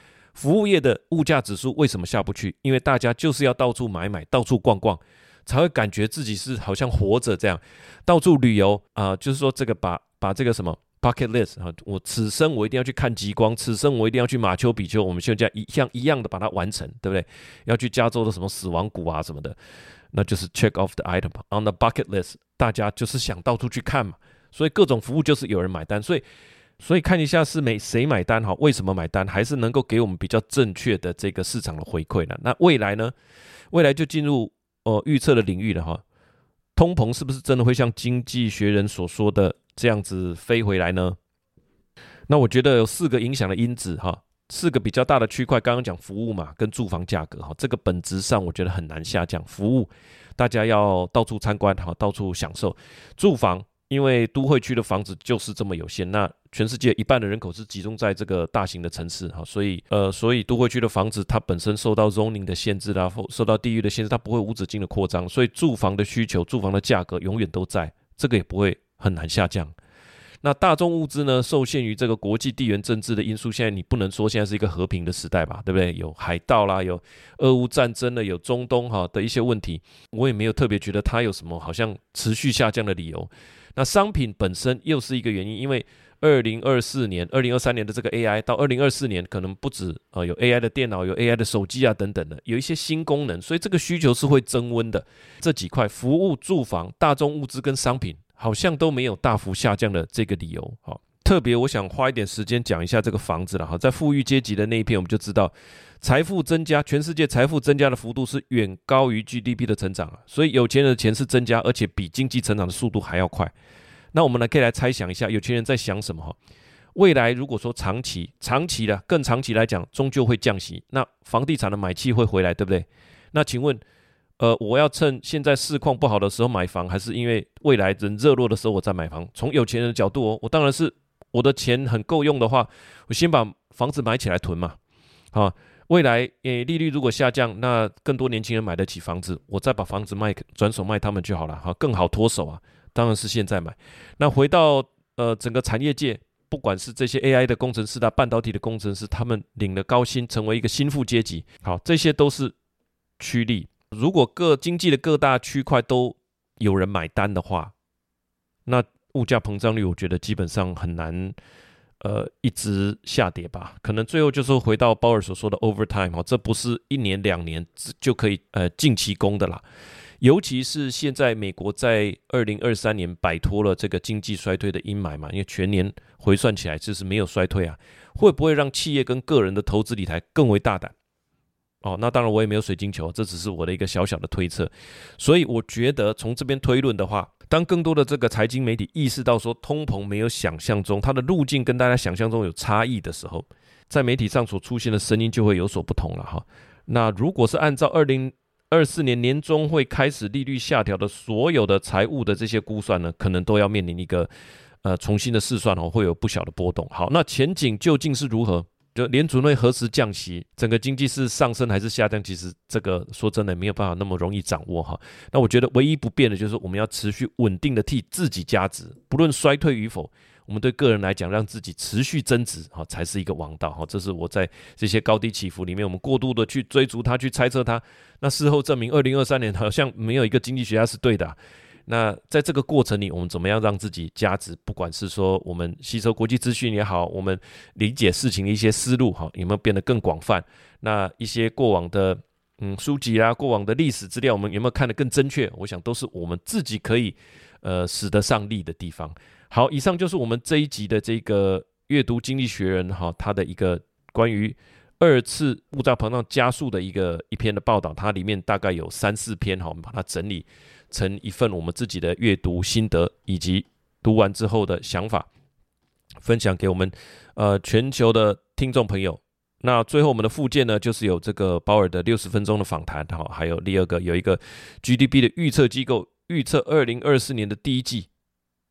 服务业的物价指数为什么下不去？因为大家就是要到处买买，到处逛逛，才会感觉自己是好像活着这样，到处旅游啊、就是说这个把。把这个什么 bucket list 啊，我此生我一定要去看极光，此生我一定要去马丘比丘，我们现在一像一样的把它完成，对不对？要去加州的什么死亡谷啊什么的，那就是 check off the item on the bucket list。大家就是想到处去看嘛，所以各种服务就是有人买单，所以所以看一下是没谁买单哈？为什么买单？还是能够给我们比较正确的这个市场的回馈呢？那未来呢？未来就进入呃预测的领域了哈。通膨是不是真的会像经济学人所说的？这样子飞回来呢？那我觉得有四个影响的因子哈，四个比较大的区块。刚刚讲服务嘛，跟住房价格哈，这个本质上我觉得很难下降。服务大家要到处参观哈，到处享受。住房因为都会区的房子就是这么有限，那全世界一半的人口是集中在这个大型的城市哈，所以呃，所以都会区的房子它本身受到 zoning 的限制啦，或受到地域的限制，它不会无止境的扩张，所以住房的需求、住房的价格永远都在，这个也不会。很难下降。那大众物资呢？受限于这个国际地缘政治的因素，现在你不能说现在是一个和平的时代吧？对不对？有海盗啦，有俄乌战争了，有中东哈的一些问题，我也没有特别觉得它有什么好像持续下降的理由。那商品本身又是一个原因，因为二零二四年、二零二三年的这个 AI 到二零二四年可能不止啊，有 AI 的电脑、有 AI 的手机啊等等的，有一些新功能，所以这个需求是会增温的。这几块服务、住房、大众物资跟商品。好像都没有大幅下降的这个理由，好，特别我想花一点时间讲一下这个房子了哈，在富裕阶级的那一片，我们就知道财富增加，全世界财富增加的幅度是远高于 GDP 的成长啊，所以有钱人的钱是增加，而且比经济成长的速度还要快。那我们呢可以来猜想一下，有钱人在想什么哈？未来如果说长期、长期的、更长期来讲，终究会降息，那房地产的买气会回来，对不对？那请问？呃，我要趁现在市况不好的时候买房，还是因为未来人热络的时候我再买房？从有钱人的角度哦，我当然是我的钱很够用的话，我先把房子买起来囤嘛。啊，未来诶利率如果下降，那更多年轻人买得起房子，我再把房子卖转手卖他们就好了，哈，更好脱手啊。当然是现在买。那回到呃整个产业界，不管是这些 AI 的工程师、啊半导体的工程师，他们领了高薪，成为一个新富阶级。好，这些都是趋利。如果各经济的各大区块都有人买单的话，那物价膨胀率我觉得基本上很难，呃，一直下跌吧。可能最后就是回到鲍尔所说的 overtime 哦这不是一年两年就可以呃进其功的啦。尤其是现在美国在二零二三年摆脱了这个经济衰退的阴霾嘛，因为全年回算起来就是没有衰退啊，会不会让企业跟个人的投资理财更为大胆？哦，那当然我也没有水晶球，这只是我的一个小小的推测。所以我觉得从这边推论的话，当更多的这个财经媒体意识到说通膨没有想象中它的路径跟大家想象中有差异的时候，在媒体上所出现的声音就会有所不同了哈。那如果是按照二零二四年年中会开始利率下调的所有的财务的这些估算呢，可能都要面临一个呃重新的试算哦，会有不小的波动。好，那前景究竟是如何？就联储会何时降息，整个经济是上升还是下降？其实这个说真的没有办法那么容易掌握哈。那我觉得唯一不变的就是我们要持续稳定的替自己加值，不论衰退与否，我们对个人来讲，让自己持续增值哈，才是一个王道哈。这是我在这些高低起伏里面，我们过度的去追逐它，去猜测它，那事后证明，二零二三年好像没有一个经济学家是对的。那在这个过程里，我们怎么样让自己价值？不管是说我们吸收国际资讯也好，我们理解事情的一些思路哈，有没有变得更广泛？那一些过往的嗯书籍啊，过往的历史资料，我们有没有看得更正确？我想都是我们自己可以呃使得上力的地方。好，以上就是我们这一集的这个阅读经济学人哈，他的一个关于二次物价膨胀加速的一个一篇的报道，它里面大概有三四篇哈，我们把它整理。成一份我们自己的阅读心得，以及读完之后的想法，分享给我们呃全球的听众朋友。那最后我们的附件呢，就是有这个鲍尔的六十分钟的访谈，哈，还有第二个有一个 GDP 的预测机构预测二零二四年的第一季。